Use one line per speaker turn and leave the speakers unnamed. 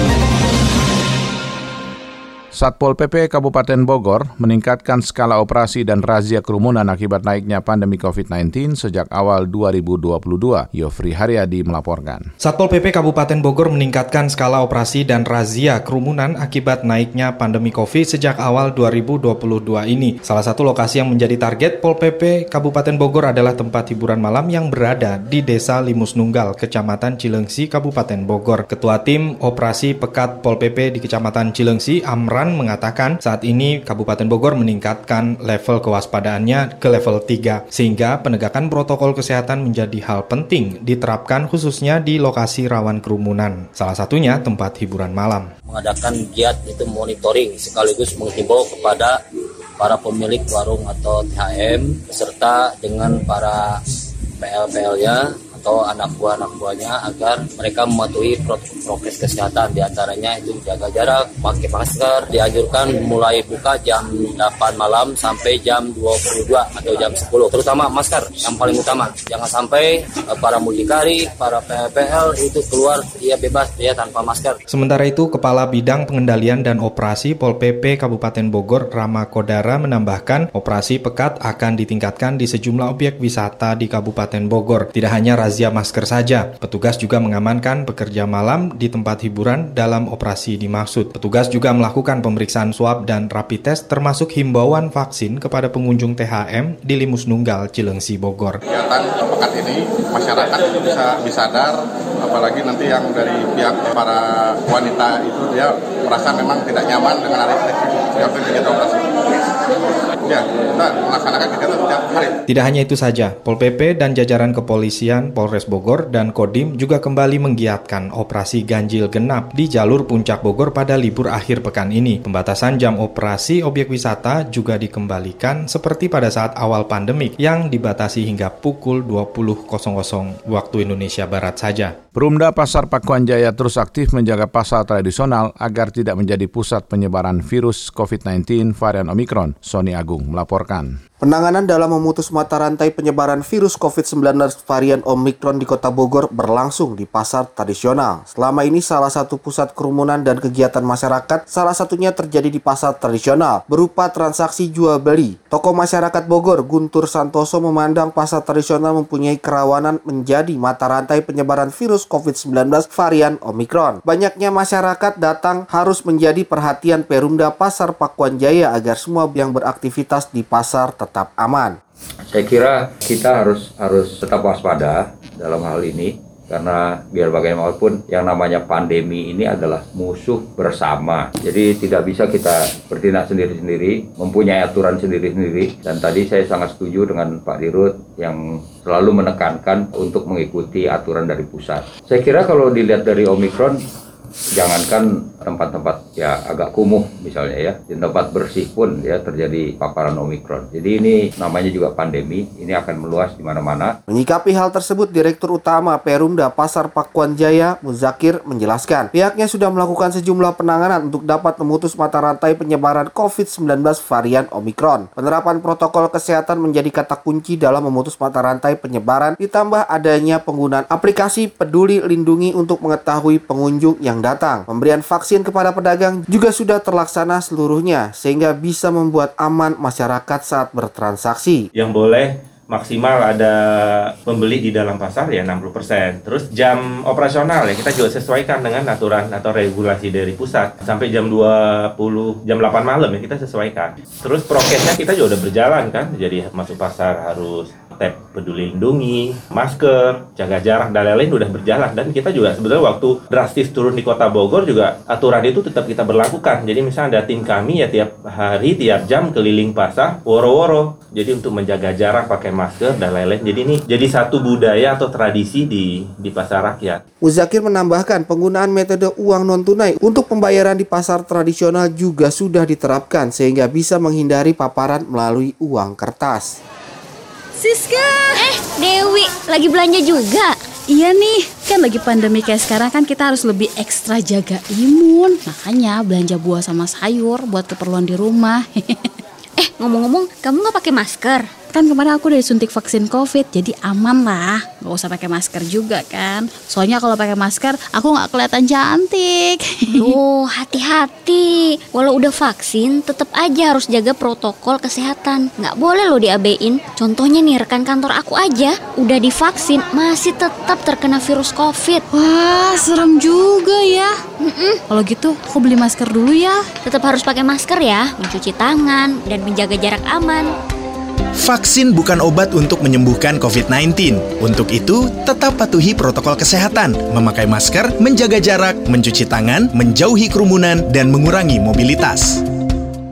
Satpol PP Kabupaten Bogor meningkatkan skala operasi dan razia kerumunan akibat naiknya pandemi COVID-19 sejak awal 2022. Yofri Haryadi melaporkan.
Satpol PP Kabupaten Bogor meningkatkan skala operasi dan razia kerumunan akibat naiknya pandemi COVID sejak awal 2022 ini. Salah satu lokasi yang menjadi target Pol PP Kabupaten Bogor adalah tempat hiburan malam yang berada di Desa Limus Nunggal, Kecamatan Cilengsi, Kabupaten Bogor. Ketua Tim Operasi Pekat Pol PP di Kecamatan Cilengsi, Amran mengatakan saat ini Kabupaten Bogor meningkatkan level kewaspadaannya ke level 3 sehingga penegakan protokol kesehatan menjadi hal penting diterapkan khususnya di lokasi rawan kerumunan. Salah satunya tempat hiburan malam.
Mengadakan giat itu monitoring sekaligus menghimbau kepada para pemilik warung atau THM serta dengan para PL-PL-nya atau anak buah anak buahnya agar mereka mematuhi prokes kesehatan di antaranya itu jaga jarak, pakai masker, dianjurkan mulai buka jam 8 malam sampai jam 22 atau jam 10 terutama masker yang paling utama jangan sampai eh, para mucikari, para PPL itu keluar dia bebas dia tanpa masker.
Sementara itu Kepala Bidang Pengendalian dan Operasi Pol PP Kabupaten Bogor Rama Kodara menambahkan operasi pekat akan ditingkatkan di sejumlah objek wisata di Kabupaten Bogor. Tidak hanya razia masker saja. Petugas juga mengamankan pekerja malam di tempat hiburan dalam operasi dimaksud. Petugas juga melakukan pemeriksaan swab dan rapid test termasuk himbauan vaksin kepada pengunjung THM di Limus Nunggal, Cilengsi, Bogor.
Kegiatan pekan ini masyarakat bisa disadar apalagi nanti yang dari pihak para wanita itu dia merasa memang tidak nyaman dengan hari kegiatan operasi. Ya, kita melaksanakan kegiatan setiap hari.
Tidak hanya itu saja, Pol PP dan jajaran kepolisian Polres Bogor dan Kodim juga kembali menggiatkan operasi ganjil genap di jalur puncak Bogor pada libur akhir pekan ini. Pembatasan jam operasi objek wisata juga dikembalikan seperti pada saat awal pandemik yang dibatasi hingga pukul 20.00 waktu Indonesia Barat saja.
Perumda Pasar Pakuan Jaya terus aktif menjaga pasar tradisional agar tidak menjadi pusat penyebaran virus COVID-19 varian Omikron. Sony Agung melaporkan.
Penanganan dalam memutus mata rantai penyebaran virus COVID-19 varian Omikron di Kota Bogor berlangsung di pasar tradisional. Selama ini salah satu pusat kerumunan dan kegiatan masyarakat salah satunya terjadi di pasar tradisional berupa transaksi jual beli. Toko masyarakat Bogor Guntur Santoso memandang pasar tradisional mempunyai kerawanan menjadi mata rantai penyebaran virus COVID-19 varian Omikron. Banyaknya masyarakat datang harus menjadi perhatian Perumda Pasar Pakuan Jaya agar semua yang beraktivitas di pasar tetap aman.
Saya kira kita harus harus tetap waspada dalam hal ini karena biar bagaimanapun yang namanya pandemi ini adalah musuh bersama. Jadi tidak bisa kita bertindak sendiri-sendiri, mempunyai aturan sendiri-sendiri. Dan tadi saya sangat setuju dengan Pak Dirut yang selalu menekankan untuk mengikuti aturan dari pusat. Saya kira kalau dilihat dari Omikron, jangankan tempat-tempat ya agak kumuh misalnya ya. Di tempat bersih pun ya terjadi paparan omikron jadi ini namanya juga pandemi ini akan meluas di mana-mana.
Menyikapi hal tersebut Direktur Utama Perumda Pasar Pakuan Jaya Muzakir menjelaskan pihaknya sudah melakukan sejumlah penanganan untuk dapat memutus mata rantai penyebaran COVID-19 varian Omikron penerapan protokol kesehatan menjadi kata kunci dalam memutus mata rantai penyebaran ditambah adanya penggunaan aplikasi peduli lindungi untuk mengetahui pengunjung yang datang. Pemberian vaksin vaksin kepada pedagang juga sudah terlaksana seluruhnya sehingga bisa membuat aman masyarakat saat bertransaksi.
Yang boleh maksimal ada pembeli di dalam pasar ya 60%. Terus jam operasional ya kita juga sesuaikan dengan aturan atau regulasi dari pusat. Sampai jam 20 jam 8 malam ya kita sesuaikan. Terus prokesnya kita juga udah berjalan kan. Jadi masuk pasar harus tab peduli lindungi, masker, jaga jarak dan lain-lain udah berjalan dan kita juga sebenarnya waktu drastis turun di kota Bogor juga aturan itu tetap kita berlakukan. Jadi misalnya ada tim kami ya tiap hari tiap jam keliling pasar woro-woro. Jadi untuk menjaga jarak pakai masker dan lain-lain. Jadi ini jadi satu budaya atau tradisi di di pasar rakyat.
Muzakir menambahkan penggunaan metode uang non tunai untuk pembayaran di pasar tradisional juga sudah diterapkan sehingga bisa menghindari paparan melalui uang kertas.
Siska! Eh, Dewi, lagi belanja juga?
Iya nih, kan lagi pandemi kayak sekarang kan kita harus lebih ekstra jaga imun. Makanya belanja buah sama sayur buat keperluan di rumah.
eh, ngomong-ngomong, kamu nggak pakai masker?
Kan kemarin aku udah disuntik vaksin COVID, jadi aman lah. Gak usah pakai masker juga kan. Soalnya kalau pakai masker, aku nggak kelihatan cantik.
Oh, hati-hati. Walau udah vaksin, tetap aja harus jaga protokol kesehatan. Nggak boleh loh diabein. Contohnya nih, rekan kantor aku aja udah divaksin, masih tetap terkena virus COVID.
Wah, serem juga ya. Mm-mm. Kalau gitu, aku beli masker dulu ya.
Tetap harus pakai masker ya, mencuci tangan, dan menjaga jarak aman.
Vaksin bukan obat untuk menyembuhkan COVID-19. Untuk itu, tetap patuhi protokol kesehatan, memakai masker, menjaga jarak, mencuci tangan, menjauhi kerumunan, dan mengurangi mobilitas.